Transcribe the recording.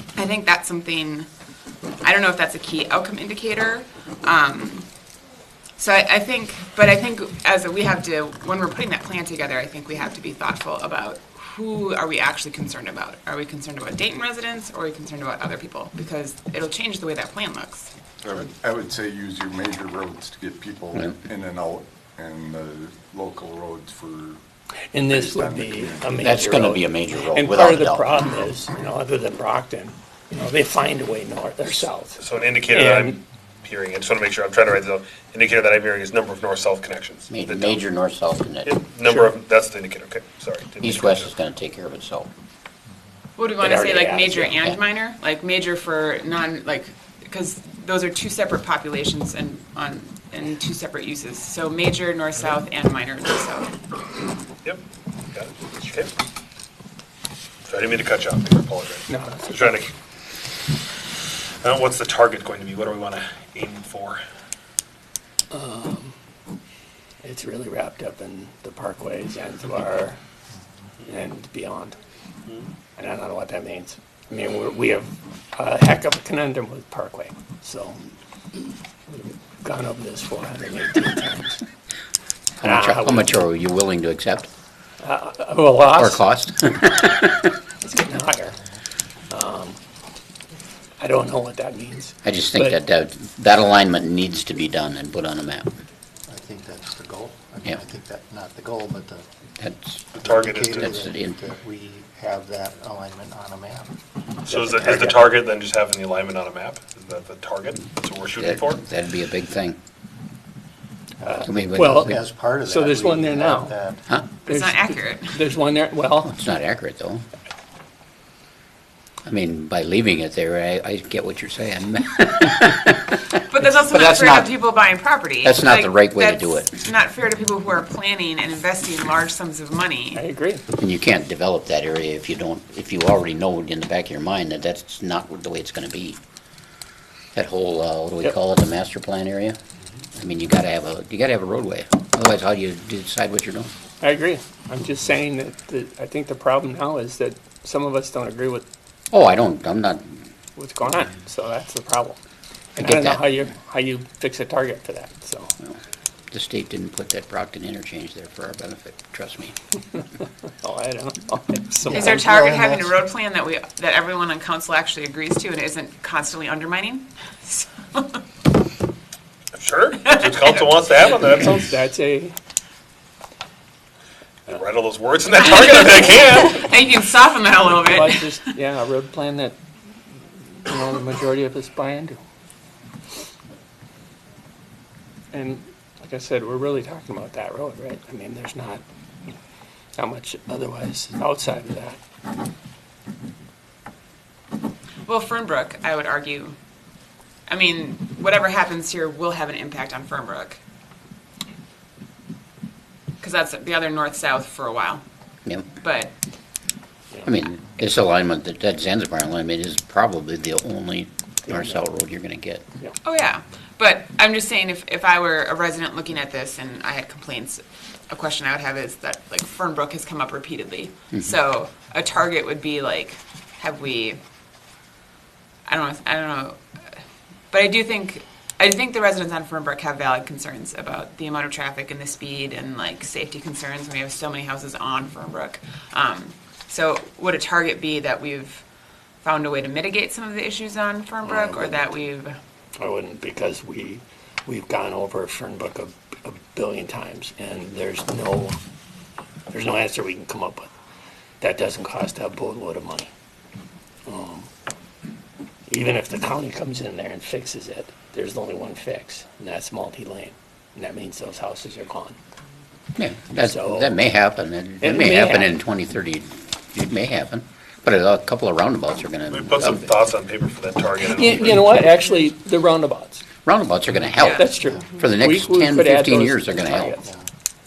I think that's something. I don't know if that's a key outcome indicator. Um, so I, I think, but I think as we have to, when we're putting that plan together, I think we have to be thoughtful about who are we actually concerned about? Are we concerned about Dayton residents or are we concerned about other people? Because it'll change the way that plan looks. I would, I would say use your major roads to get people Right. in and out, and the local roads for, And this would be a major. That's gonna be a road. major road, And without part a of the doubt. problem is, you know, other than Brockton, you know, they find a way north or south. So an indicator that And- I'm hearing, I just want to make sure, I'm trying to write this down, indicator that I'm hearing is number of north-south connections. Ma- The- Major north-south Yeah, connection. Number of, that's the indicator, okay, sorry. Didn't mean to East-west is interrupt. gonna take care of itself. What do we want to say, already like has, major yeah. and minor? Like major for non, like, because those are two separate populations and on, and two separate uses. So major north-south and minor north-south. Yep, got it, okay. So I didn't mean to cut you off, I apologize. No, that's Just Trying to, now what's the target going to be? What do we want to aim for? It's really wrapped up in the parkways, Zanzibar, and beyond. And I don't know what that means. I mean, we're- we have a heck of a conundrum with Parkway, so we've gone over this 418 times. How much, Ah, how much are you willing to accept? Oh, a loss? Or cost? It's getting higher. Um, I don't know what that means. I just think But- that, that, that alignment needs to be done and put on a map. I think that's the goal. I mean, Yeah. I think that, not the goal, but the. That's, The target is to, indicator That's that- the input. That we have that alignment on a map. so is the, is the target then just having the alignment on a map? Is that the target? That's what we're shooting that- for? that'd be a big thing. I mean, we- well- we- As part of that. So there's we one there have now. that- Huh? It's not There's- accurate. There's one there, well, It's not accurate, though. I mean, by leaving it there, I, I get what you're saying. But that's also But not that's fair not- to people buying property. that's not the Like, right way to do that's it. Not fair to people who are planning and investing large sums of money. I agree. And you can't develop that area if you don't, if you already know in the back of your mind that that's not the way it's gonna be. That whole, uh, what do we Yep. call it, the master plan area? I mean, you gotta have a, you gotta have a roadway, otherwise how do you decide what you're doing? I agree. I'm just saying that, the I think the problem now is that some of us don't agree with Oh, I don't, I'm not, what's going on, so that's the problem. And I get don't know that. how you, how you fix a target for that, so. the state didn't put that Brockton interchange there for our benefit, trust me. Oh, I don't know. It's Is our somewhat- target well, having a that's- road plan that we, that everyone on council actually agrees to and isn't constantly undermining? So- Sure, if the council wants to have it, that sounds, That's a, write all those words in that target if they can. And you can soften that a little well, bit. just, yeah, a road plan that, you know, the majority of us buy into. And like I said, we're really talking about that road, right? I mean, there's not, not much otherwise outside of that. Well, Fernbrook, I would argue, I mean, whatever happens here will have an impact on Fernbrook. Because that's the other north-south for a while, Yep, but I mean, this alignment, that, that Zanzibar alignment is probably the only north-south road you're gonna get. Oh, yeah. But I'm just saying, if, if I were a resident looking at this and I had complaints, a question I would have is that, like, Fernbrook has come up repeatedly. So a target would be like, have we, I don't know, I don't know. But I do think, I think the residents on Fernbrook have valid concerns about the amount of traffic and the speed and like safety concerns. We have so many houses on Fernbrook. Um, so would a target be that we've found a way to mitigate some of the issues on Fernbrook or that we've? I wouldn't because we, we've gone over Fernbrook a, a billion times and there's no, there's no answer we can come up with. That doesn't cost a boatload of money. Um, Even if the county comes in there and fixes it, there's only one fix and that's multi-lane. And that means those houses are gone. Yeah, that's, So- that may happen, it, It it may may happen happen. in twenty thirty, it may happen, but a couple of roundabouts are gonna. We put some uh, thoughts on paper for that target. and You, you know what? Actually, the roundabouts, Roundabouts are gonna help. that's true. For the next We- we 10, could add 15 those years, to they're gonna the help. targets.